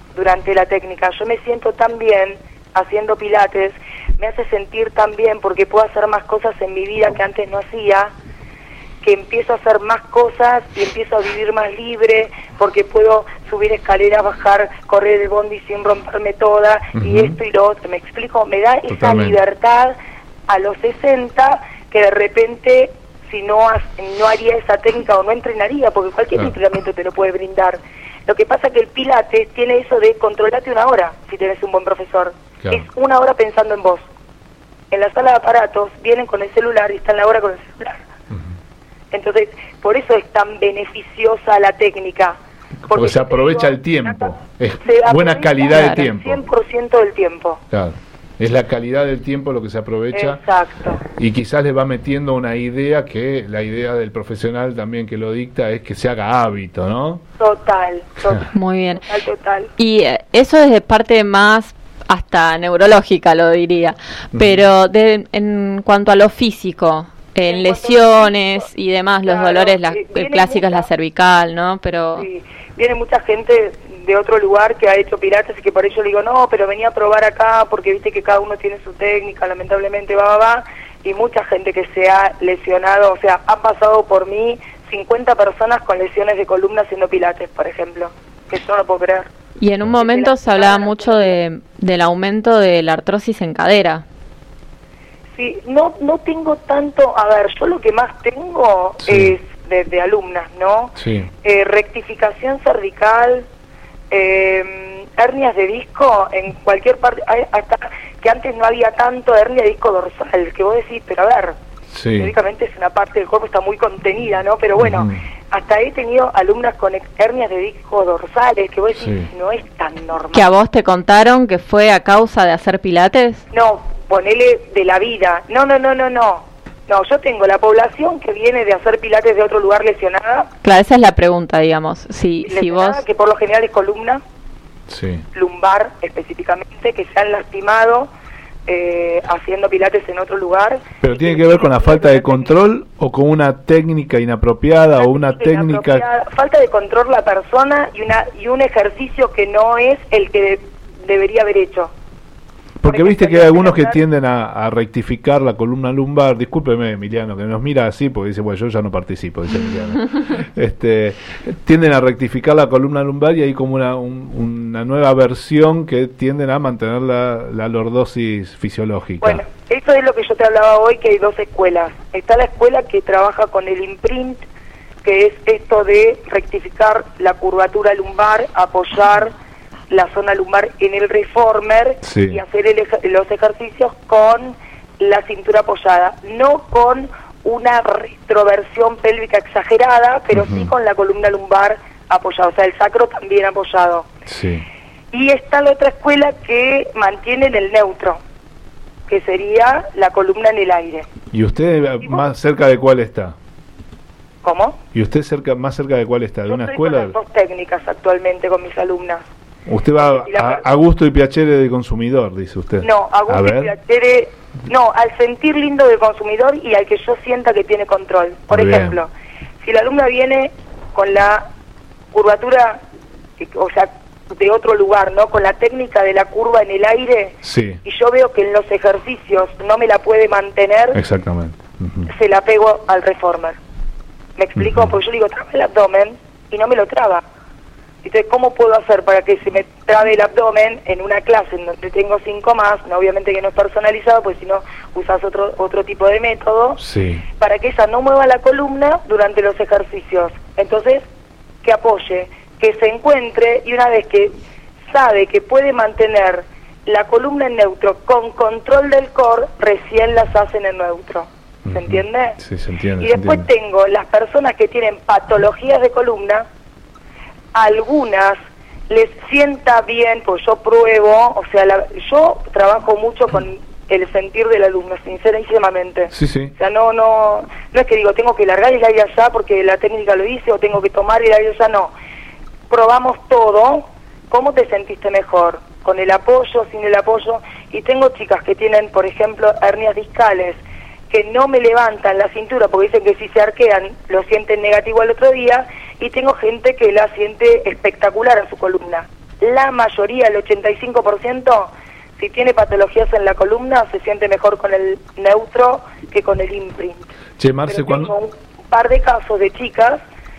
durante la técnica. Yo me siento tan bien haciendo Pilates, me hace sentir tan bien porque puedo hacer más cosas en mi vida que antes no hacía, que empiezo a hacer más cosas y empiezo a vivir más libre porque puedo subir escaleras, bajar, correr el bondi sin romperme toda y esto y lo otro. ¿Me explico? Me da esa libertad a los 60 que de repente si no, no haría esa técnica o no entrenaría, porque cualquier Claro. entrenamiento te lo puede brindar. Lo que pasa que el Pilates tiene eso de controlarte una hora si tenés un buen profesor. Claro. Es una hora pensando en vos. En la sala de aparatos vienen con el celular y están la hora con el celular. Entonces, por eso es tan beneficiosa la técnica. Porque se aprovecha digo, el tiempo. Es buena calidad de tiempo. 100% del tiempo. Claro. Es la calidad del tiempo lo que se aprovecha Exacto. y quizás le va metiendo una idea que la idea del profesional también que lo dicta es que se haga hábito, ¿no? Total, total, Muy bien. total, total. Y eh, eso es de parte más hasta neurológica, lo diría. Pero de, en cuanto a lo físico, en, lesiones y demás, los dolores, la eh, viene clásica es la mucha- cervical, ¿no? Pero Sí, viene mucha gente de otro lugar que ha hecho pilates y que por ello le digo, no, pero venía a probar acá porque viste que cada uno tiene su técnica, lamentablemente va, va, va, y mucha gente que se ha lesionado, o sea, ha pasado por mí 50 personas con lesiones de columna haciendo pilates, por ejemplo, que yo no lo puedo creer. y en un momento se hablaba mucho de, del aumento de la artrosis en cadera. Sí, no, no tengo tanto, a ver, yo lo que más tengo Sí. es de, de alumnas, ¿no? Sí. Eh, rectificación cervical, eh, hernias de disco en cualquier parte, hay- hasta que antes no había tanto hernia de disco dorsal, que vos decís, pero a ver, Sí. teóricamente es una parte del cuerpo está muy contenida, ¿no? Pero bueno, hasta he tenido alumnas con hernias de disco dorsales, que vos decís, Sí. no es tan normal. Que a vos te contaron que fue a causa de hacer pilates. No, ponele de la vida. No, no, no, no, no. No, yo tengo la población que viene de hacer pilates de otro lugar lesionada, Claro, esa es la pregunta, digamos. Si, si lesionada, vos... que por lo general es columna, Sí. lumbar específicamente, que se han lastimado eh, haciendo pilates en otro lugar. Pero tiene que ver con la falta de control o con una técnica inapropiada o una técnica Falta de control la persona y, una, y un ejercicio que no es el que de- debería haber hecho. Porque Por viste que hay algunos que tienden a, a rectificar la columna lumbar. Discúlpeme, Emiliano, que nos mira así porque dice, bueno, yo ya no participo, dice Emiliano. este, tienden a rectificar la columna lumbar y hay como una, un- una nueva versión que tienden a mantener la, la lordosis fisiológica. Bueno, eso es lo que yo te hablaba hoy, que hay dos escuelas. Está la escuela que trabaja con el imprint, que es esto de rectificar la curvatura lumbar, apoyar la zona lumbar en el reformer Sí. y hacer el ej- los ejercicios con la cintura apoyada, no con una retroversión pélvica exagerada, pero sí con la columna lumbar apoyada, o sea, el sacro también apoyado. Sí. Y está la otra escuela que mantiene en el neutro, que sería la columna en el aire. ¿Y usted eh, más cerca de cuál está? ¿Cómo? ¿Y usted cerca más cerca de cuál está? ¿De Yo una estoy con escuela? las dos técnicas actualmente con mis alumnas. Usted va a, gusto y piacere de consumidor, dice usted. No, a gusto y ver. piacere- no, al sentir lindo del consumidor y al que yo sienta que tiene control. Por Muy bien. ejemplo, si la alumna viene con la curvatura, o sea, de otro lugar, ¿no? Con la técnica de la curva en el aire, Sí, y yo veo que en los ejercicios no me la puede mantener, exactamente. Se la pego al reformer. ¿Me explico? Ujú. Porque yo le digo, traba el abdomen y no me lo traba. Entonces, ¿cómo puedo hacer para que se me trabe el abdomen en una clase en donde tengo cinco más? No, obviamente que no es personalizado, pues si no usas otro, otro tipo de método, Sí, para que ella no mueva la columna durante los ejercicios. Entonces, que apoye, que se encuentre y una vez que sabe que puede mantener la columna en neutro con control del core recién las hacen en neutro. ¿Se entiende? Sí, se entiende. Y después entiende. tengo las personas que tienen patologías de columna, algunas les sienta bien, pues yo pruebo, o sea, la- yo trabajo mucho con el sentir del alumno, sincerísimamente. Sí, sí. O sea, no, no, no es que digo, tengo que largar y ir allá porque la técnica lo dice, o tengo que tomar y ir allá, no. Probamos todo, ¿cómo te sentiste mejor? Con el apoyo, sin el apoyo. Y tengo chicas que tienen, por ejemplo, hernias discales, que no me levantan la cintura porque dicen que si se arquean lo sienten negativo al otro día. Y tengo gente que la siente espectacular en su columna. La mayoría, el 85%, si tiene patologías en la columna, se siente mejor con el neutro que con el imprint. Che, Marce, Pero cuando... tengo un par de casos de chicas